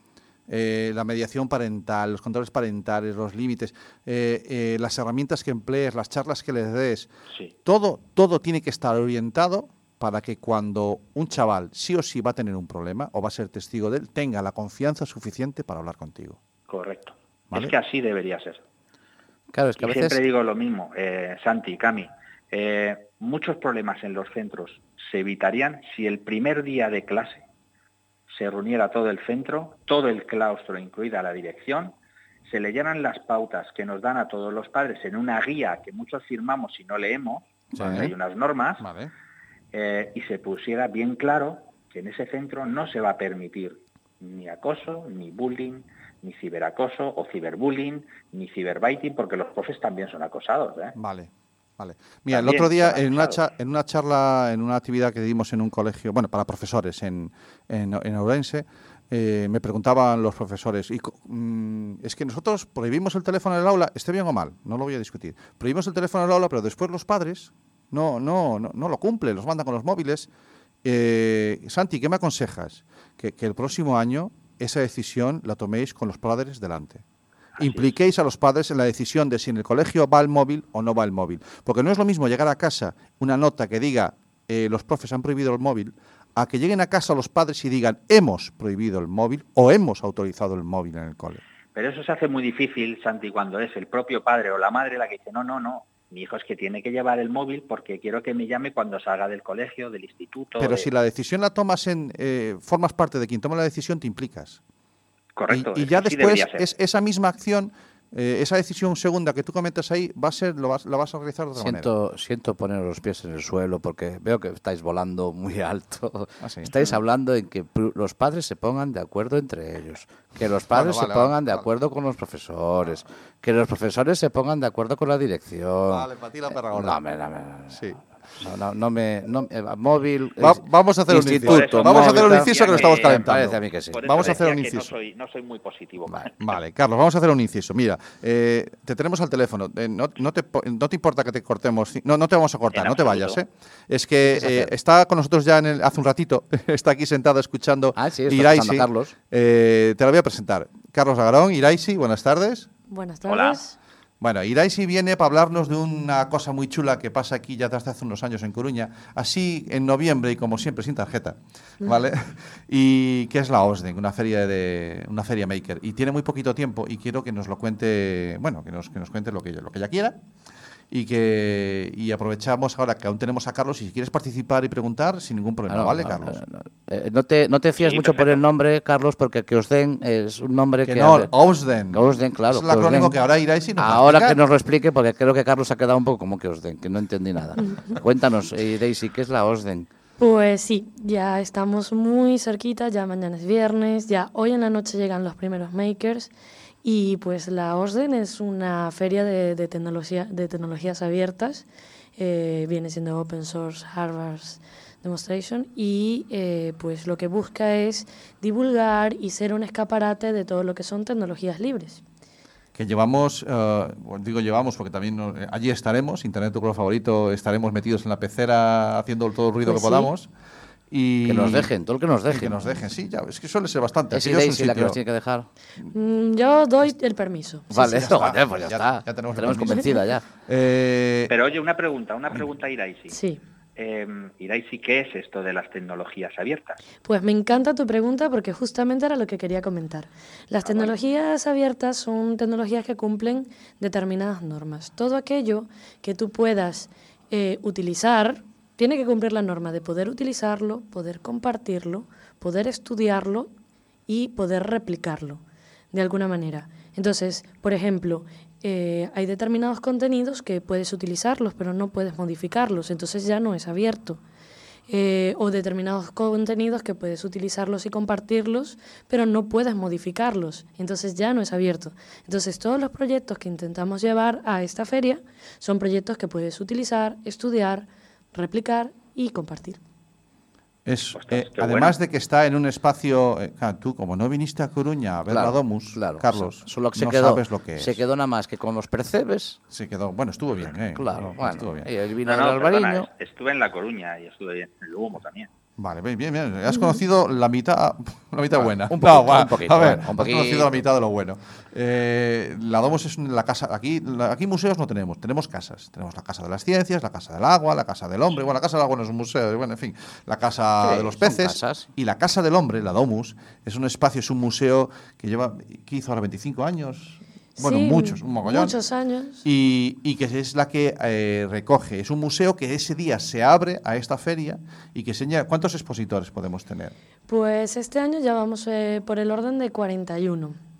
Eh, la mediación parental, los controles parentales, los límites, eh, eh, las herramientas que emplees, las charlas que les des, Sí, todo, todo tiene que estar orientado para que cuando un chaval sí o sí va a tener un problema o va a ser testigo de él, tenga la confianza suficiente para hablar contigo. correcto. Vale. Es que así debería ser. Claro, es que Y a veces. Siempre digo lo mismo, eh, Santi, Cami. eh, muchos problemas en los centros se evitarían si el primer día de clase se reuniera todo el centro, todo el claustro, incluida la dirección, se leyeran las pautas que nos dan a todos los padres en una guía que muchos firmamos y no leemos, Sí. porque hay unas normas, Vale. eh, y se pusiera bien claro que en ese centro no se va a permitir ni acoso, ni bullying, ni ciberacoso o ciberbullying, ni ciberbiting, porque los profes también son acosados. ¿eh? Vale, vale. Mira, el También otro día son en una, cha- acusados. en una charla, en una actividad que dimos en un colegio, bueno, para profesores en, en, en Ourense, eh, me preguntaban los profesores, y, co- mm, es que nosotros prohibimos el teléfono en el aula, esté bien o mal, no lo voy a discutir, prohibimos el teléfono en el aula, pero después los padres no, no, no, no lo cumplen, los mandan con los móviles. Eh, Santi, ¿qué me aconsejas? Que, que el próximo año esa decisión la toméis con los padres delante impliquéis a los padres en la decisión de si en el colegio va el móvil o no va el móvil. Porque no es lo mismo llegar a casa una nota que diga eh, los profes han prohibido el móvil a que lleguen a casa los padres y digan hemos prohibido el móvil o hemos autorizado el móvil en el cole. Pero eso se hace muy difícil, Santi, cuando es el propio padre o la madre la que dice, no, no, no, mi hijo es que tiene que llevar el móvil porque quiero que me llame cuando salga del colegio, del instituto. Pero de-". si la decisión la tomas en eh, formas parte de quien toma la decisión te implicas. Correcto. y, y es ya que sí después debería ser. es- esa misma acción, eh, esa decisión segunda que tú cometas ahí va a ser lo vas, la vas a realizar de otra manera. Siento, siento poner los pies en el suelo porque veo que estáis volando muy alto. Ah, sí. Estáis hablando en que pr- los padres se pongan de acuerdo entre ellos, que los padres vale, se vale, pongan de vale. acuerdo con los profesores, que los profesores se pongan de acuerdo con la dirección. Vale, para ti la perra gorda. No, hombre, no, hombre, no, no. Sí. No, no, no me, no, eh, móvil. Va- es- vamos a hacer un instituto, inciso. Vamos a hacer un móvil, tal. inciso que lo decía estamos que- calentando. Parece a mí que sí. Por eso Vamos a hacer decía un que inciso. No soy, no soy muy positivo. Vale. Vale, Carlos, vamos a hacer un inciso. Mira, eh, te tenemos al teléfono. Eh, no, no te, po- no te importa que te cortemos. No, no te vamos a cortar, En no te absoluto. vayas. ¿eh? Es que ¿Qué quieres eh, hacer? está con nosotros ya en el- hace un ratito. está aquí sentado escuchando Ah, sí, está Iraisi. escuchando a Carlos. Eh, te la voy a presentar. Carlos Agarón, Iraisi, buenas tardes. Buenas Hola. tardes. Bueno, Iraisi viene para hablarnos de una cosa muy chula que pasa aquí ya desde hace unos años en Coruña, así en noviembre y como siempre sin tarjeta, ¿vale? Y que es la OSDEN, una feria de una feria maker y tiene muy poquito tiempo y quiero que nos lo cuente, bueno, que nos, que nos cuente lo que ella- lo que ella quiera. Y que y aprovechamos ahora que aún tenemos a Carlos y si quieres participar y preguntar sin ningún Ah, problema, no, ¿vale, no, Carlos? no, no. Eh, no te, no te fías Sí, mucho por perfecto. el nombre, Carlos, porque que os den es un nombre que. Que no, a ver, OSDEN. que os den, claro. Es el que os acrónimo den. que ahora Iraisi nos va a Ahora explicar. que nos lo explique, porque creo que Carlos ha quedado un poco como que Osden, que no entendí nada. Mm. Cuéntanos, eh, Daisy, ¿qué es la Osden? Pues sí, ya estamos muy cerquita, ya mañana es viernes, ya hoy en la noche llegan los primeros makers y pues la Osden es una feria de, de tecnología, de tecnologías abiertas, eh, viene siendo Open Source Harvard Demonstration y eh, pues lo que busca es divulgar y ser un escaparate de todo lo que son tecnologías libres. que llevamos, eh, bueno, digo llevamos porque también nos- eh, allí estaremos, Internet tu color favorito, estaremos metidos en la pecera haciendo todo el ruido Pues que sí. podamos. Y Que nos dejen, todo el que nos y dejen. Que nos dejen, sí, ya, es que suele ser bastante. Es aquello es un Daisy la que sitio- nos tiene que dejar. Mm, yo doy el permiso. vale, sí, ya joder, está. pues ya, Ya- está. ya tenemos el permiso. Pues tenemos convencida ya. Eh, Pero oye, una pregunta, una pregunta, Iraisi. Sí. eh, Iraisi, ¿qué es esto de las tecnologías abiertas? Pues me encanta tu pregunta porque justamente era lo que quería comentar. Las tecnologías abiertas son tecnologías que cumplen determinadas normas. Todo aquello que tú puedas eh, utilizar tiene que cumplir la norma de poder utilizarlo, poder compartirlo, poder estudiarlo y poder replicarlo de alguna manera. Entonces, por ejemplo, eh, hay determinados contenidos que puedes utilizarlos, pero no puedes modificarlos, entonces ya no es abierto. Eh, o determinados contenidos que puedes utilizarlos y compartirlos, pero no puedes modificarlos, entonces ya no es abierto. Entonces todos los proyectos que intentamos llevar a esta feria son proyectos que puedes utilizar, estudiar, replicar y compartir. Es, Ostras, eh, qué además bueno. de que está en un espacio. eh, claro, tú, como no viniste a Coruña a ver la Domus, Carlos, solo que se no quedó, sabes lo que es. Se quedó nada más que con los percebes. Se quedó- Bueno, estuvo bien, ¿eh? Claro, Estuvo bueno. bien. Y el vino No, no, del perdona, eh. albariño. es- estuve en La Coruña y estuve bien, en Lugo también. Vale, bien, bien, bien. Has conocido la mitad, la mitad Bueno, buena. un poquito, va, un poquito, a ver, bueno, un has conocido la poquito. mitad de lo bueno. Eh, la Domus es la casa. Aquí, la- aquí museos no tenemos, tenemos casas. Tenemos la casa de las ciencias, la casa del agua, la casa del hombre. Bueno, la casa del agua no es un museo, bueno, en fin. La casa Sí, de los son peces. casas. Y la casa del hombre, la Domus, es un espacio, es un museo que lleva, que hizo ahora 25 años. Bueno, Sí, muchos, un mogollón. Muchos años. Y, y que es la que eh, recoge. Es un museo que ese día se abre a esta feria y que enseña cuántos expositores podemos tener. Pues este año ya vamos eh, por el orden de 41.